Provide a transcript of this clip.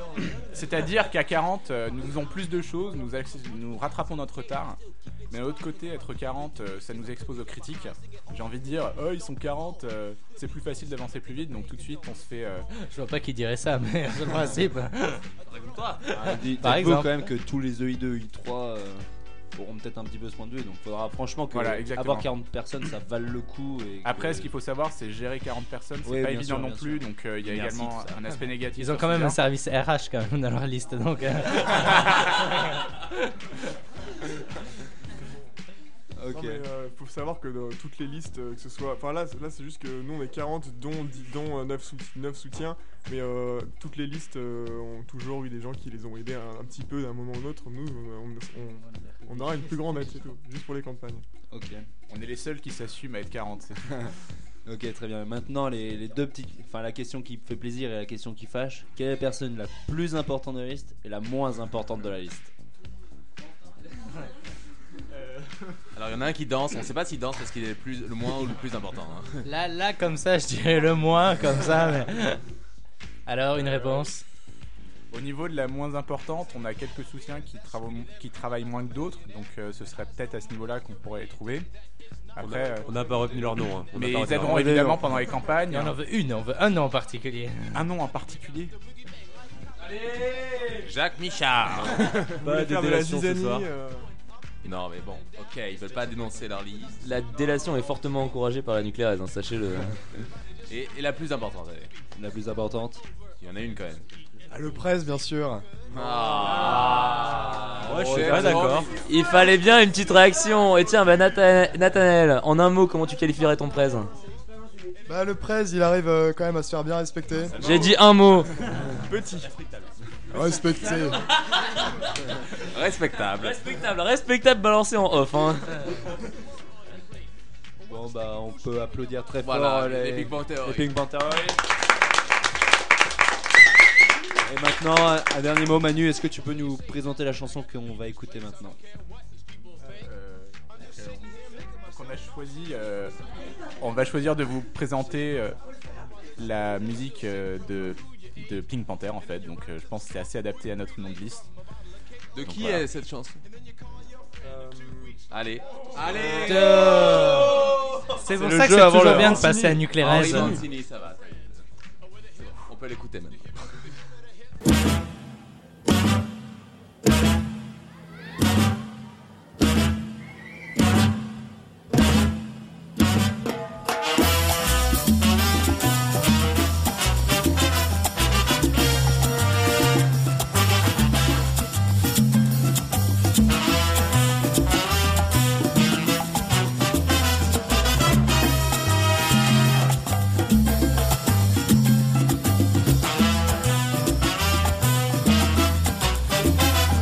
C'est-à-dire qu'à 40, euh, nous faisons plus de choses, nous, acc- nous rattrapons notre retard. Mais de l'autre côté, être 40, euh, ça nous expose aux critiques. J'ai envie de dire, oh, ils sont 40, euh, c'est plus facile d'avancer plus vite, donc tout de suite, on se fait. euh, Je vois pas qui dirait ça, mais c'est le principe. Raconte-toi. Par exemple, quand même que tous les E EI2, EI3 euh, auront peut-être un petit peu ce point de vue. Donc, faudra franchement que Voilà, exactement. avoir 40 personnes, ça vale le coup. Et Après, que- ce qu'il faut savoir, c'est gérer 40 personnes, c'est Oui, pas bien évident sûr, non bien plus, sûr. donc euh, il y a Merci, également tout ça. un aspect négatif. Ils ont sur quand ce même un genre. service RH quand même dans leur liste, donc. euh. Non, mais, euh, faut savoir que dans toutes les listes, euh, que ce soit. Enfin là, c'est- là c'est juste que nous on est 40, dont, dix- dont euh, 9, soutiens. Mais euh, toutes les listes euh, ont toujours eu des gens qui les ont aidés un, un petit peu d'un moment ou d'un autre. Nous, on, on- on aura une plus grande aide, c'est tout. Juste pour les campagnes. Ok. On est les seuls qui s'assument à être 40. c'est- Ok, très bien. Maintenant, les, les deux petites. Enfin, la question qui fait plaisir et la question qui fâche. Quelle est la personne la plus importante de la liste et la moins importante de la liste Alors il y en a un qui danse, on sait pas s'il danse parce qu'il est le, plus, le moins ou le plus important. hein. Là, là, comme ça, je dirais le moins, comme ça, mais. Alors, une réponse Au niveau de la moins importante, on a quelques soutiens qui, travo- qui travaillent moins que d'autres, donc euh, ce serait peut-être à ce niveau-là qu'on pourrait les trouver. Après, euh, on n'a pas retenu leur nom. hein. On n'a mais pas ils retenu leur aideront nom. évidemment pendant les campagnes. Et on en veut une, on veut un nom en particulier. Un nom en particulier euh, Jacques Michard Pas de délation ce soir. euh Non mais bon, ok, ils veulent pas dénoncer leur liste. La délation est fortement encouragée par la nucléaise, hein, sachez-le. Et, et la plus importante, allez. La plus importante. Il y en a une quand même. Ah, le presse, bien sûr. Oh, Moi, je suis pas d'accord. Il fallait bien une petite réaction. Et tiens, bah, Nathan- Nathanaël, en un mot, comment tu qualifierais ton presse Bah, le presse, il arrive euh, quand même à se faire bien respecter. J'ai dit un mot. Petit. Respecté. Respectable. Respectable, respectable balancé en off. Hein. Bon bah on peut applaudir très Voilà, fort les Big Bang Theory. les Big Bang Theory. Et maintenant, un- un dernier mot Manu, est-ce que tu peux nous présenter la chanson qu'on va écouter maintenant qu'on a choisi. euh, on va choisir de vous présenter euh, la musique euh, de, de Pink Panther en fait, donc euh, je pense que c'est assez adapté à notre nom de liste. De qui est cette chanson Allez. Allez C'est pour ça que c'est toujours bien de passer à Nucléaise. Henri Mancini, ça va. ça y est. C'est bon, On peut l'écouter maintenant.